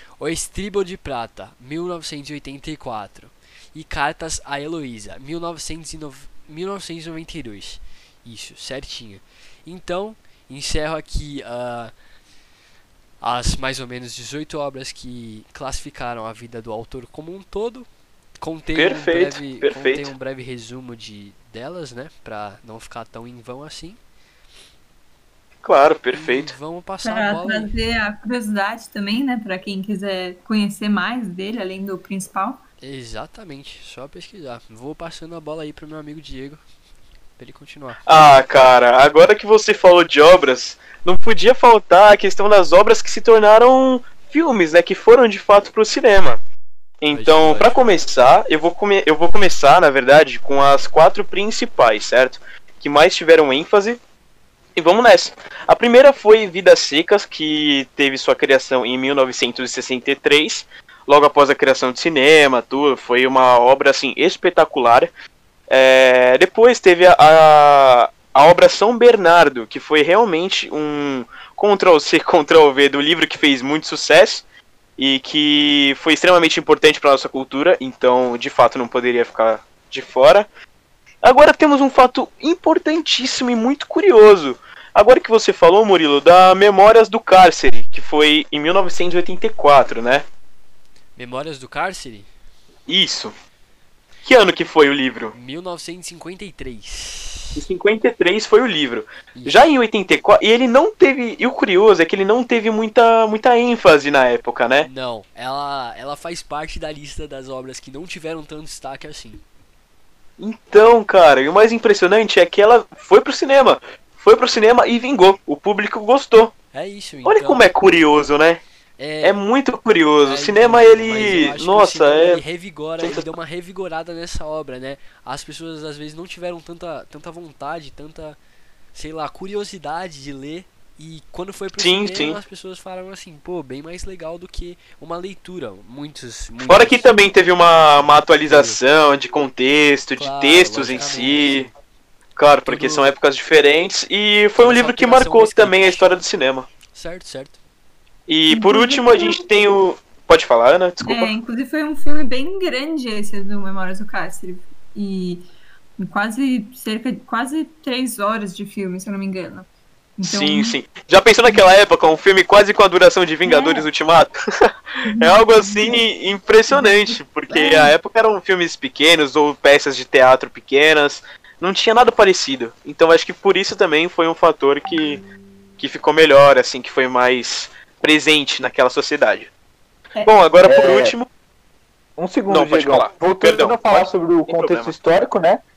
O Estribo de Prata, 1984. E Cartas a Heloísa, 1909 1992. Isso, certinho. Então, encerro aqui ah, as mais ou menos 18 obras que classificaram a vida do autor como um todo. Contei Perfeito, um breve, perfeito. contei um breve resumo de delas, né, pra não ficar tão em vão assim. Claro, E perfeito. vamos passar a Para bola aí. trazer a curiosidade também, né? Para quem quiser conhecer mais dele, além do principal. Exatamente, só pesquisar. Vou passando a bola aí pro meu amigo Diego, pra ele continuar. Ah, cara, agora que você falou de obras, não podia faltar a questão das obras que se tornaram filmes, né? Que foram de fato pro cinema. Então, pra lógico. começar, eu vou, come eu vou começar, na verdade, com as quatro principais, certo? Que mais tiveram ênfase. E vamos nessa. A primeira foi Vidas Secas, que teve sua criação em 1963, logo após a criação de cinema, tudo. Foi uma obra assim espetacular. É, depois teve a, a, a obra São Bernardo, que foi realmente um Ctrl-C, Ctrl-V do livro que fez muito sucesso e que foi extremamente importante para nossa cultura, então de fato não poderia ficar de fora. Agora temos um fato importantíssimo e muito curioso. Agora que você falou, Murilo, da Memórias do Cárcere, que foi em 1984, né? Memórias do Cárcere, Isso. Que ano que foi o livro? 1953. Em 53 foi o livro. Isso. Já em 84, e ele não teve, e o curioso é que ele não teve muita, muita ênfase na época, né? Não, ela, ela faz parte da lista das obras que não tiveram tanto destaque assim. Então, cara, e o mais impressionante é que ela foi pro cinema. Foi pro cinema e vingou. O público gostou. É isso, então. Olha como é curioso, né? é, É muito curioso. é, o cinema, ele. Nossa, cinema, é. Ele revigora, ele deu uma revigorada nessa obra, né? As pessoas às vezes não tiveram tanta, tanta vontade, tanta, sei lá, curiosidade de ler. E quando foi pro Sim, cinema, sim. as pessoas falaram assim, pô, bem mais legal do que uma leitura. Muitos. muitos Fora que também teve uma, uma atualização de contexto, de Claro, textos em si. Claro, porque Tudo- são épocas diferentes. E foi um livro que marcou também a história do cinema. Certo, certo. E por último, a gente tem o. Pode falar, Ana? Desculpa. É, inclusive foi um filme bem grande esse do Memórias do Cárcere. E quase cerca de quase três horas de filme, se eu não me engano. Então, Sim, sim. Já pensou naquela época, um filme quase com a duração de Vingadores Ultimato? é algo assim impressionante, porque É. a época eram filmes pequenos ou peças de teatro pequenas, não tinha nada parecido. Então acho que por isso também foi um fator que, que ficou melhor, assim, que foi mais presente naquela sociedade. É. Bom, agora por É. último, Um segundo, Não, pode Diegão. falar. Voltando Perdão, a falar pode. sobre o contexto problema. histórico, né?